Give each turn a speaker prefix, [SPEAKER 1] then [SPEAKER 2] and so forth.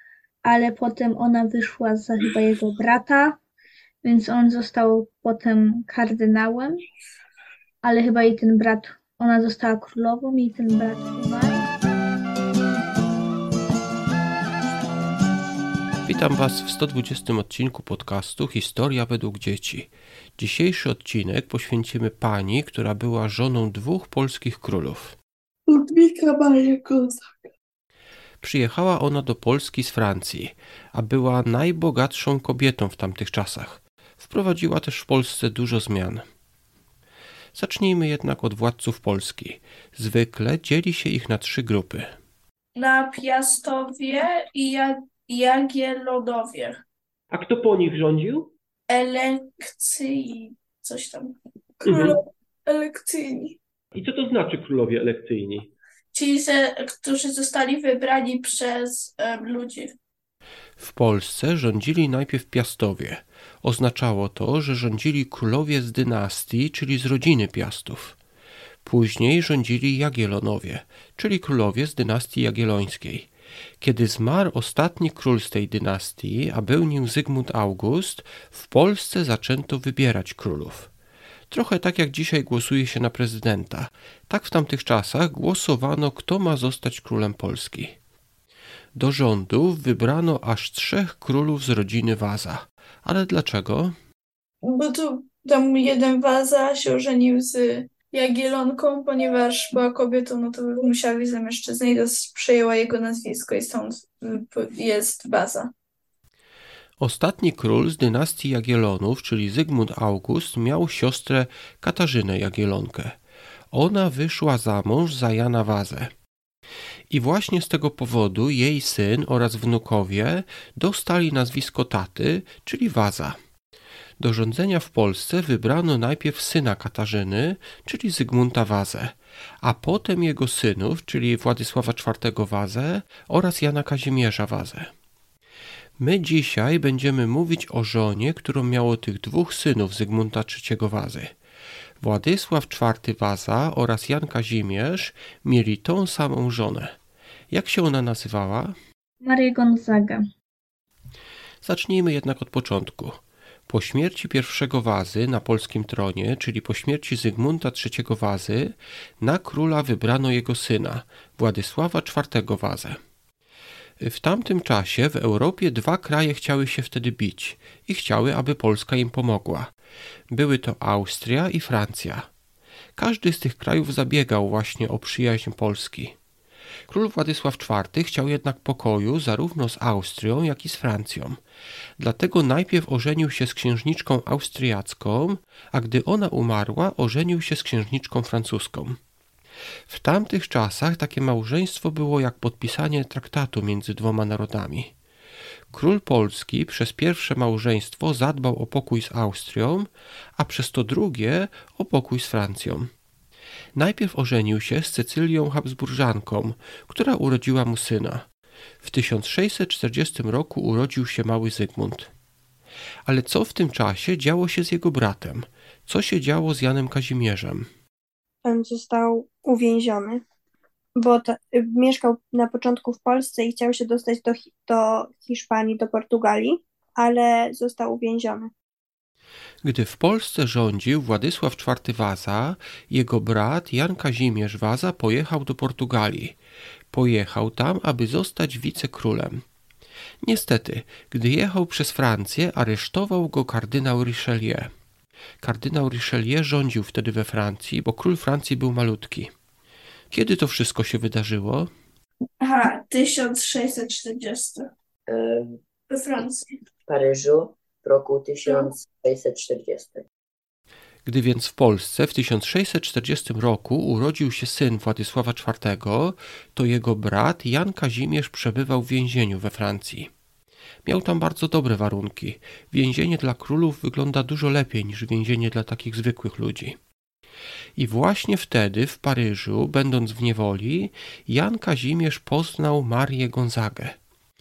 [SPEAKER 1] ale potem ona wyszła za chyba jego brata, więc on został potem kardynałem, ale chyba i ten brat, ona została królową i ten brat umarł.
[SPEAKER 2] Witam Was w 120 odcinku podcastu Historia według dzieci. Dzisiejszy odcinek poświęcimy pani, która była żoną dwóch polskich królów.
[SPEAKER 3] Ludwika Maria Gonzaga.
[SPEAKER 2] Przyjechała ona do Polski z Francji, a była najbogatszą kobietą w tamtych czasach. Wprowadziła też w Polsce dużo zmian. Zacznijmy jednak od władców Polski. Zwykle dzieli się ich na trzy grupy.
[SPEAKER 3] Na Piastowie i Ja- Jagiellonowie.
[SPEAKER 4] A kto po nich rządził?
[SPEAKER 3] Elekcji, coś tam. Królowie elekcyjni.
[SPEAKER 4] I co to znaczy królowie elekcyjni?
[SPEAKER 3] Ci, ze, którzy zostali wybrani przez em, ludzi.
[SPEAKER 2] W Polsce rządzili najpierw Piastowie. Oznaczało to, że rządzili królowie z dynastii, czyli z rodziny Piastów. Później rządzili Jagiellonowie, czyli królowie z dynastii jagiellońskiej. Kiedy zmarł ostatni król z tej dynastii, a był nim Zygmunt August, w Polsce zaczęto wybierać królów. Trochę tak jak dzisiaj głosuje się na prezydenta. Tak w tamtych czasach głosowano, kto ma zostać królem Polski. Do rządów wybrano aż trzech królów z rodziny Waza. Ale dlaczego?
[SPEAKER 3] Bo tu tam jeden waza się ożenił z Jagiellonką, ponieważ była kobietą, no to musiała być za mężczyznę i przejęła jego nazwisko i stąd jest waza.
[SPEAKER 2] Ostatni król z dynastii Jagiellonów, czyli Zygmunt August, miał siostrę Katarzynę Jagiellonkę. Ona wyszła za mąż za Jana Wazę. I właśnie z tego powodu jej syn oraz wnukowie dostali nazwisko taty, czyli Waza. Do rządzenia w Polsce wybrano najpierw syna Katarzyny, czyli Zygmunta Wazę, a potem jego synów, czyli Władysława IV Wazę oraz Jana Kazimierza Wazę. My dzisiaj będziemy mówić o żonie, którą miało tych dwóch synów Zygmunta III Wazy. Władysław IV Waza oraz Jan Kazimierz mieli tą samą żonę. Jak się ona nazywała?
[SPEAKER 1] Maria Gonzaga.
[SPEAKER 2] Zacznijmy jednak od początku. Po śmierci pierwszego Wazy na polskim tronie, czyli po śmierci Zygmunta III Wazy, na króla wybrano jego syna, Władysława IV Wazę. W tamtym czasie w Europie dwa kraje chciały się wtedy bić i chciały, aby Polska im pomogła. Były to Austria i Francja. Każdy z tych krajów zabiegał właśnie o przyjaźń Polski. Król Władysław IV chciał jednak pokoju zarówno z Austrią, jak i z Francją. Dlatego najpierw ożenił się z księżniczką austriacką, a gdy ona umarła, ożenił się z księżniczką francuską. W tamtych czasach takie małżeństwo było jak podpisanie traktatu między dwoma narodami. Król Polski przez pierwsze małżeństwo zadbał o pokój z Austrią, a przez to drugie o pokój z Francją. Najpierw ożenił się z Cecylią Habsburżanką, która urodziła mu syna. W 1640 roku urodził się mały Zygmunt. Ale co w tym czasie działo się z jego bratem? Co się działo z Janem Kazimierzem?
[SPEAKER 5] Został uwięziony, bo ta, y, mieszkał na początku w Polsce i chciał się dostać do, do Hiszpanii, do Portugalii, ale został uwięziony.
[SPEAKER 2] Gdy w Polsce rządził Władysław IV Waza, jego brat Jan Kazimierz Waza pojechał do Portugalii. Pojechał tam, aby zostać wicekrólem. Niestety, gdy jechał przez Francję, aresztował go kardynał Richelieu. Kardynał Richelieu rządził wtedy we Francji, bo król Francji był malutki. Kiedy to wszystko się wydarzyło?
[SPEAKER 3] Aha, 1640
[SPEAKER 6] em,
[SPEAKER 3] we Francji.
[SPEAKER 6] w Paryżu w roku 1640.
[SPEAKER 2] Gdy więc w Polsce w 1640 roku urodził się syn Władysława IV, to jego brat Jan Kazimierz przebywał w więzieniu we Francji. Miał tam bardzo dobre warunki. Więzienie dla królów wygląda dużo lepiej niż więzienie dla takich zwykłych ludzi. I właśnie wtedy w Paryżu, będąc w niewoli, Jan Kazimierz poznał Marię Gonzagę.